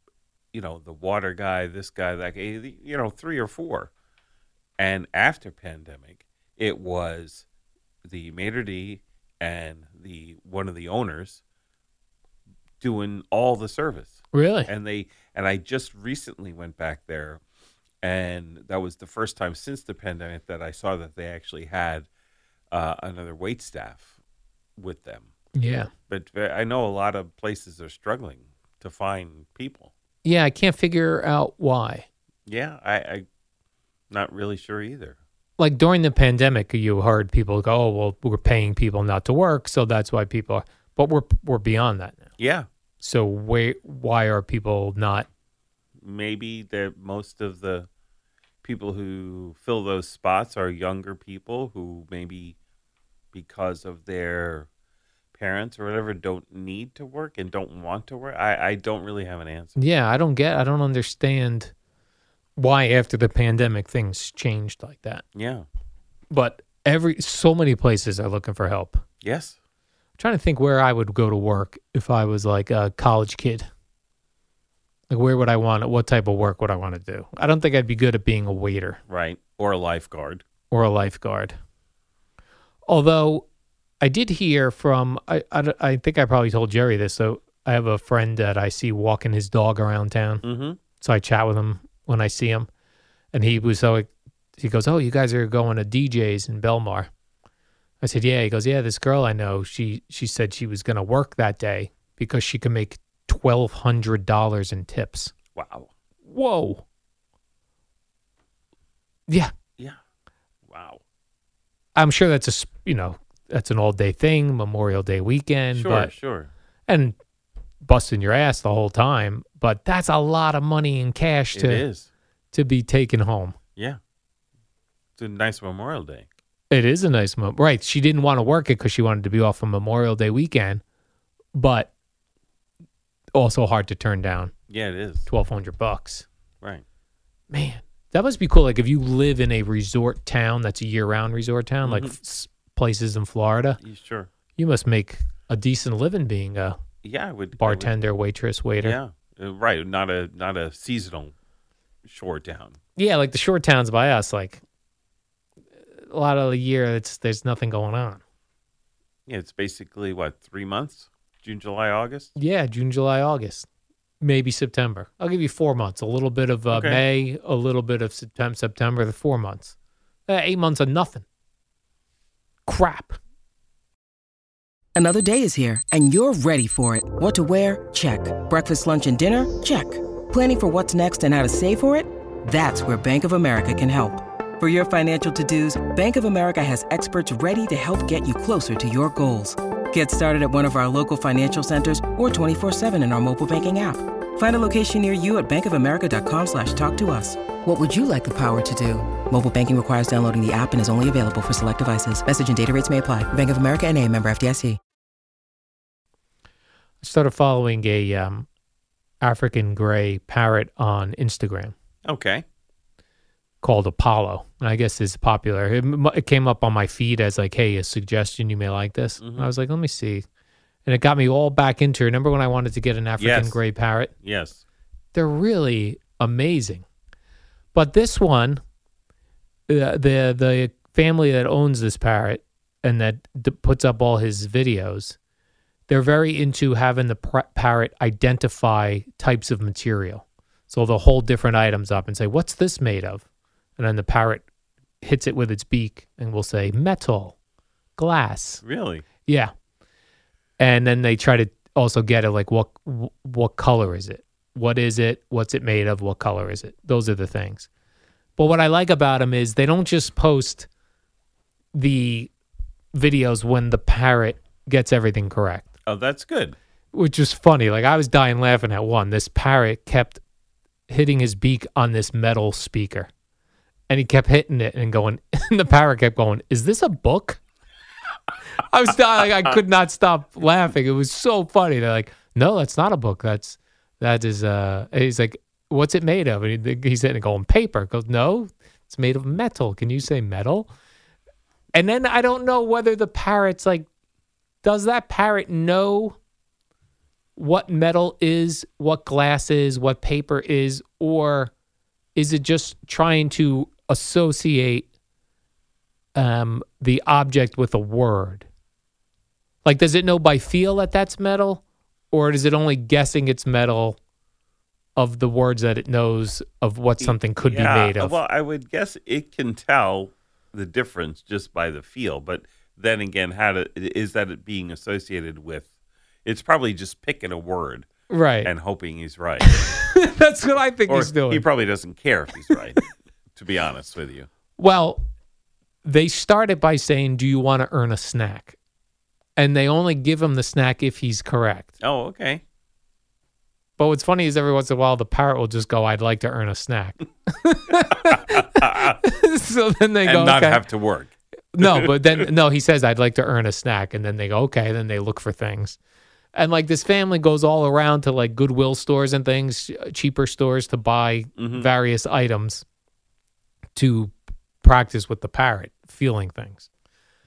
you know, the water guy, this guy, that guy, you know, three or four. And after pandemic, it was the maitre d and the one of the owners doing all the service Really? and they and i just recently went back there and that was the first time since the pandemic that i saw that they actually had uh, another wait staff with them Yeah. but uh, i know a lot of places are struggling to find people Yeah, I can't figure out why. yeah i i not really sure either Like during the pandemic, you heard people go, "Oh, well, we're paying people not to work, so that's why people are." But we're we're beyond that now. yeah So why why are people not? maybe that most of the people who fill those spots are younger people who maybe because of their parents or whatever don't need to work and don't want to work. I, I don't really have an answer. Yeah, I don't get. I don't understand why after the pandemic things changed like that. Yeah. But every so many places are looking for help. I'm Yes. trying to think where I would go to work if I was like a college kid. Like, where would I want it? What type of work would I want to do? I don't think I'd be good at being a waiter right? Or a lifeguard. or a lifeguard. Although I did hear from, I, I, d- I think I probably told Jerry this. So I have a friend that I see walking his dog around town. Mm-hmm. So I chat with him when I see him. And he was so, he goes, Oh, you guys are going to DJ's in Belmar. I said, Yeah. He goes, Yeah, this girl I know, she, she said she was going to work that day because she could make $1,200 in tips. Wow. Whoa. Yeah. Yeah. Wow. I'm sure that's a s- you know that's an all day thing, Memorial Day weekend, sure, but sure. and busting your ass the whole time. But that's a lot of money in cash it to is. to be taken home. Yeah. It's a nice Memorial Day. It is a nice moment, right? She didn't want to work it because she wanted to be off on Memorial Day weekend, but also hard to turn down Yeah, it is. twelve hundred bucks. Right. Man, that must be cool. Like if you live in a resort town that's a year round resort town, Mm-hmm. like f- s- places in Florida, You sure? you must make a decent living being a Yeah, I would. I would- bartender, waitress, waiter. Yeah. Yeah. Uh, Right. Not a not a seasonal shore town. like the short towns by us, like a lot of the year, it's there's nothing going on. Yeah, it's basically what three months: June, July, August. Yeah, June, July, August, maybe September. I'll give you four months. A little bit of uh, Okay. May, a little bit of September. September, the four months. Uh, eight months of nothing. Crap. Another day is here, and you're ready for it. What to wear? Check. Breakfast, lunch, and dinner? Check. Planning for what's next and how to save for it? That's where Bank of America can help. For your financial to-dos, Bank of America has experts ready to help get you closer to your goals. Get started at one of our local financial centers or 24-7 in our mobile banking app. Find a location near you at bankofamerica.com slash talk to us. What would you like the power to do? Mobile banking requires downloading the app and is only available for select devices. Message and data rates may apply. Bank of America and a member FDIC. I started following a um, African gray parrot on Instagram. Okay. called Apollo. I guess is popular. It, m- it came up on my feed as like, hey, a suggestion you may like this. And I was like, let me see, and it got me all back into. Remember when I wanted to get an African Yes. gray parrot? Yes. They're really amazing, but this one, the the, the family that owns this parrot and that d- puts up all his videos. They're very into having the pr- parrot identify types of material. So they'll hold different items up and say, What's this made of? And then the parrot hits it with its beak and will say, Metal, glass. Really. Yeah. And then they try to also get it like, What, wh- what color is it? What is it? What's it made of? What color is it? Those are the things. But what I like about them is they don't just post the videos when the parrot gets everything correct Oh, that's good. which was funny. Like I was dying laughing at one. This parrot kept hitting his beak on this metal speaker, and he kept hitting it and going. And the parrot kept going. Is this a book? I was dying. Like, I could not stop laughing. It was so funny. They're like, no, that's not a book. That's that is. Uh, and he's like, what's it made of? And he, he's hitting it going paper. Goes no, it's made of metal. Can you say metal? And then I don't know whether the parrot's like, does that parrot know? what metal is, what glass is, what paper is, or is it just trying to associate um, the object with a word? Like, does it know by feel that that's metal, or is it only guessing it's metal of the words that it knows of what something could Yeah, be made of? Well, I would guess it can tell the difference just by the feel, but then again, how to, is that it being associated with? It's probably just picking a word right. and hoping he's right. that's what I think or he's doing. he probably doesn't care if he's right. to be honest with you, Well, they start it by saying, Do you want to earn a snack? And they only give him the snack if he's correct. oh, okay. But what's funny is every once in a while the parrot will just go, I'd like to earn a snack. so then they and go, not okay. have to work. no, but then no, he says I'd like to earn a snack, and then they go okay. Then they look for things, and like this family goes all around to like Goodwill stores and things, uh, cheaper stores to buy various items to practice with the parrot feeling things.